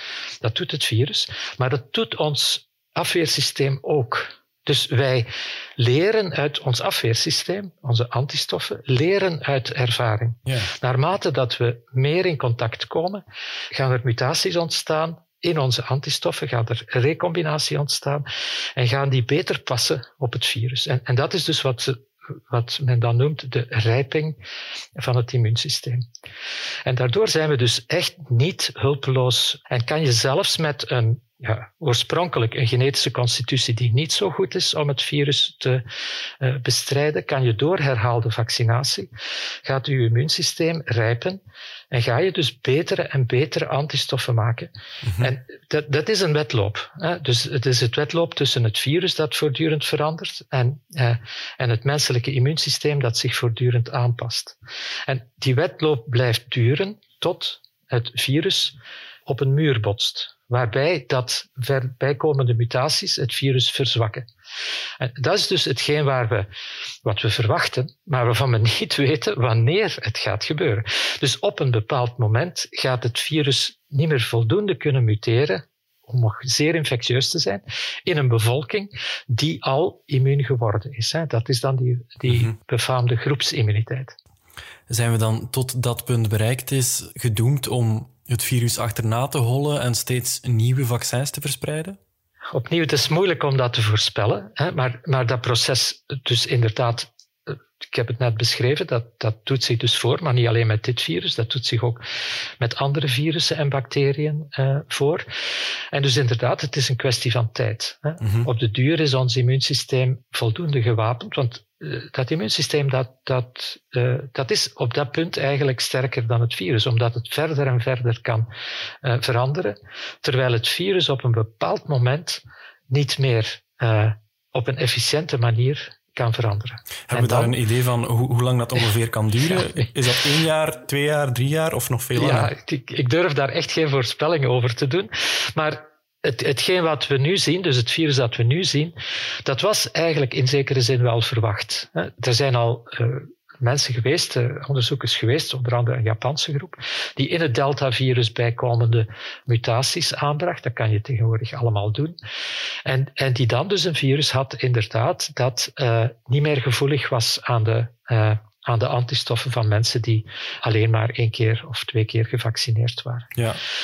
Dat doet het virus, maar dat doet ons afweersysteem ook. Dus wij leren uit ons afweersysteem, onze antistoffen, leren uit ervaring. Ja. Naarmate dat we meer in contact komen, gaan er mutaties ontstaan in onze antistoffen gaat er recombinatie ontstaan en gaan die beter passen op het virus. En, en dat is dus wat ze wat men dan noemt de rijping van het immuunsysteem. En daardoor zijn we dus echt niet hulpeloos en kan je zelfs met een ja, oorspronkelijk een genetische constitutie die niet zo goed is om het virus te uh, bestrijden, kan je door herhaalde vaccinatie, gaat je immuunsysteem rijpen en ga je dus betere en betere antistoffen maken. Mm -hmm. En dat, dat is een wedloop. Hè? Dus het is het wedloop tussen het virus dat voortdurend verandert en, uh, en het menselijke immuunsysteem dat zich voortdurend aanpast. En die wedloop blijft duren tot het virus op een muur botst waarbij dat bijkomende mutaties het virus verzwakken. En dat is dus hetgeen waar we, wat we verwachten, maar waarvan we niet weten wanneer het gaat gebeuren. Dus op een bepaald moment gaat het virus niet meer voldoende kunnen muteren om nog zeer infectieus te zijn, in een bevolking die al immuun geworden is. Dat is dan die, die -hmm. befaamde groepsimmuniteit. Zijn we dan tot dat punt bereikt is gedoemd om het virus achterna te hollen en steeds nieuwe vaccins te verspreiden? Opnieuw, het is moeilijk om dat te voorspellen, hè, maar, maar dat proces, dus inderdaad, ik heb het net beschreven, dat, dat doet zich dus voor, maar niet alleen met dit virus, dat doet zich ook met andere virussen en bacteriën uh, voor. En dus inderdaad, het is een kwestie van tijd. Hè. Mm -hmm. Op de duur is ons immuunsysteem voldoende gewapend, want eh, dat immuunsysteem dat, dat, uh, dat is op dat punt eigenlijk sterker dan het virus, omdat het verder en verder kan uh, veranderen, terwijl het virus op een bepaald moment niet meer op een efficiënte manier kan veranderen. Hebben we daar dan, een idee van hoe, hoe, lang dat ongeveer kan duren? Is dat één jaar, twee jaar, drie jaar of nog veel langer? Ja, ik, ik durf daar echt geen voorspellingen over te doen, maar het, hetgeen wat we nu zien, dus het virus dat we nu zien, dat was eigenlijk in zekere zin wel verwacht. Er zijn al uh, mensen geweest, uh, onderzoekers geweest, onder andere een Japanse groep, die in het Delta-virus bijkomende mutaties aanbracht. Dat kan je tegenwoordig allemaal doen. En, en die dan dus een virus had, inderdaad, dat uh, niet meer gevoelig was aan de aan de antistoffen van mensen die alleen maar één keer of twee keer gevaccineerd waren. Ja.